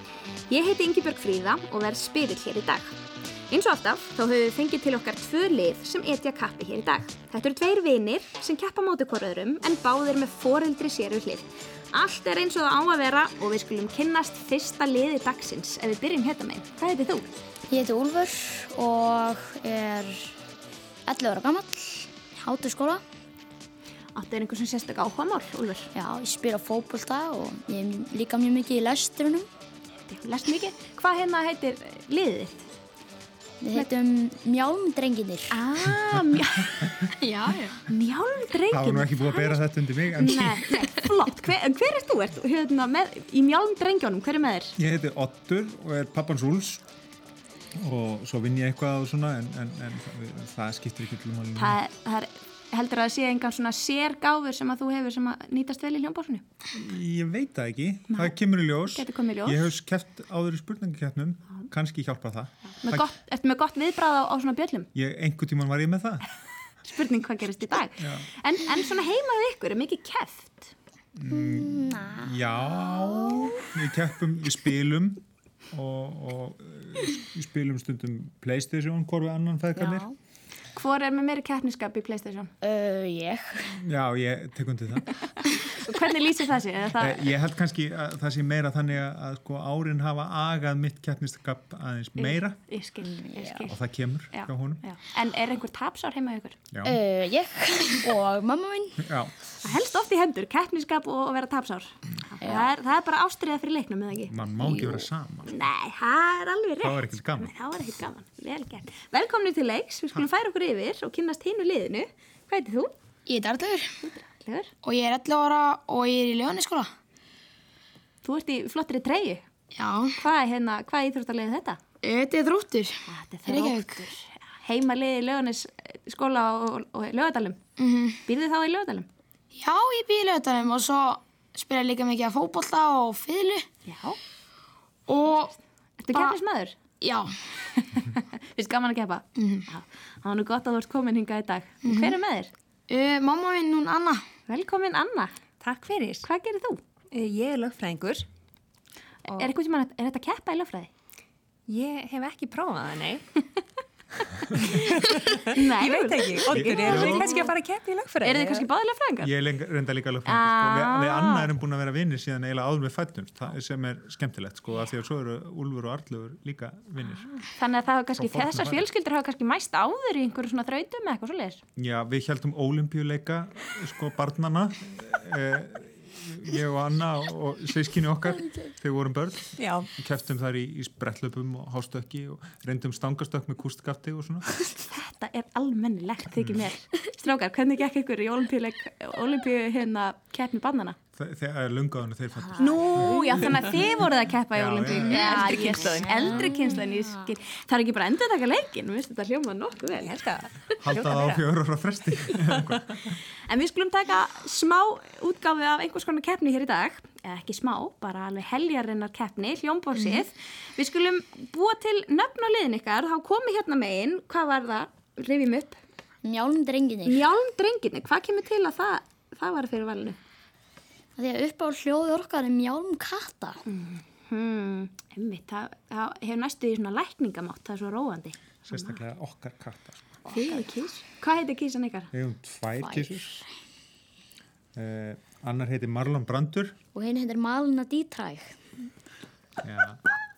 Ég heiti Ingibjörg Fríða og verð spyrill hér í dag. Eins og alltaf þá höfum við fengið til okkar tvö lið sem etja kappi hér í dag. Þetta eru tveir vinir sem keppa móti hvor öðrum en báðir með foreldri sér við hlið. Allt er eins og það á að vera og við skulum kynnast fyrsta liði dagsins ef við byrjum hérna meginn. Hvað heitir þú? Ég heiti Úlfur og er 11 ára gammal, hátu skóla. Áttu er einhversum sérstök áhugamál, Úlfur? Já, ég spila fótbolta og ég er líka mjög mikið í lesturinnum. Lest mikið? Hvað hérna heitir liðið þitt? Við heitum Mjálmdrenginir. Ah, mjá... já, já. Mjálmdrenginir. Það var nú ekki búið að bera þetta undir mig, en Nei, nei, flott. Hver, en hver er þú? Ert, þú hérna, með, í mjálmdrengjónum, hver er með þér? ég heiti Ottur og er pappans Úls og svo vinn ég eitthvað og svona, en, en, en það- það skiptir ekki til máli. Það, er- það er, heldur að það sé engan svona sérgáfur sem að þú hefur sem að nýtast vel í hljómbásinu? Ég veit það ekki, það kemur í ljós. Gæti komið í ljós. Ég hef keft áður í spurningakeppnum, kannski hjálpa það. Með það gott, ertu með gott viðbráð á, á svona bjöllum? ég, einhvern tíman var ég með það. Ah. Spurning hvað gerist í dag. En, en svona heimaðu ykkur, er mikið keft? Já, við keppum, við spilum og, og eh, við spilum stundum Playstation, hvor við annan feðgarnir. Hvor er með meiri keppniskap í Playstation? Uh, ég. Já, ég tek undir það. Og hvernig lýsir það sig? Eða Það, Eh, Ég held kannski að það sé meira þannig að- að sko árin hafa agað mitt keppnistakap aðeins meira ég skil, ég skil. og það kemur Mm. Já, Eh. hjá honum. já. En er einhver tapsár heimaðu ykkur? Já, Uh, ég og mamma minn. já, Það helst oft í hendur, keppniskap og að vera tapsár. Það er, það er bara ástriða fyrir leiknum, eða ekki? mann má ekki vera saman. Nei, það er alveg rétt. Þá er ekkert gaman. Nei, Þá er ekkert gaman, vel gert. Velkomni til leiks, við skulum færa okkur yfir og kynnast hinu liðinu. Hvað heitir þú? Ég er Darlur Legur? og ég er 11 ára og ég er í Ljóniskóla. Þú ert í flottri treyju. Já, Hvað er hérna, hvað íþróttarlegið þetta? þetta er þróttur. Ah, Þetta er Reykjavík. þróttur. Heima liði lögunis eh, skóla og, og lögadalum. Mm -hmm. Býrðu þá í lögadalum? Mhm. Já, ég býði í lögutanum og svo spila ég líka mikið að fótbolta og fiðlu Já. og Ertu Ba- keppnismæður? já, Vist gaman að keppa? Mm -hmm. Það var nú gott að þú ert komin hingað í dag. Hver er með þér? uh, mamma minn hún Anna. Velkomin Anna. Takk fyrir. Hvað gerir þú? Eh, Ég er lögfræðingur. Er, einhvern tímann hægt- er þetta að keppa í lögfræði? Ég hef ekki prófað það, nei. Nei, Ég veit ekki. Oddur, erum við kannski að fara að keppa í lögfræði? Er þið kannski báðið lögfræðingar? Ég er lengi- reyndar líka lögfræðingur. Sko. Við, við Ah. annar erum búin að vera vinnir síðan eiginlega áður með fættumst, það sem er skemmtilegt sko, af því að svo eru Úlfur og Arlur líka vinnir. Þannig að það hafa kannski, Frá fornu þessar færi. fjölskyldur hafa kannski mæst áður í einhverju svona þrautum eða eitthvað svoleiðis. Já, við heldum ólimpíuleika sko barnana, eh, ég og Anna og sískinni okkar þegar við vorum börn. Já. keftum þar í, í sprettlöpum og hástökki og reyndum stangastökk með kústgafti og svona Þetta er almennilegt, þykir mér. Strákar, hvernig gekk ykkur í olimpíu hérna keppni bannana? Þe- þegar lungaðunni þeir fættist Nú, já, þannig að þið voruð að keppa í Já, olimpíu. já, Eldri kynsluðin. Eldri kynsluðin, ég skil. Það er ekki bara endur taka leikin, mér finnst þetta hljóma nokkuð vel. Ég held að halda það á fjögur ára fresti En við skulum taka smá útgáfi af einhvers konar keppni hér í dag, eða ekki smá, bara alveg heljarinnar keppni, hljómbórsið. Við skulum búa til nöfn á liðin ykkar, þá komi hérna megin, hvað var það, rifjum upp, Mjálmdrenginir. mjálmdrenginni, hvað kemur til að það, það var fyrir valinu? Það er upp á hljóði orkar er mjálmkatta. Hmm, emmi, það, það hefur næstu í svona lækningamátt, það er svo róandi. sérstaklega okkar katta sko. Fyrir kís. Hvað heitir kísan ykkar? við hefum tvær kísur eh, annar heiti Marlon Brandur Og henni heitir Malna Dítræk. Já.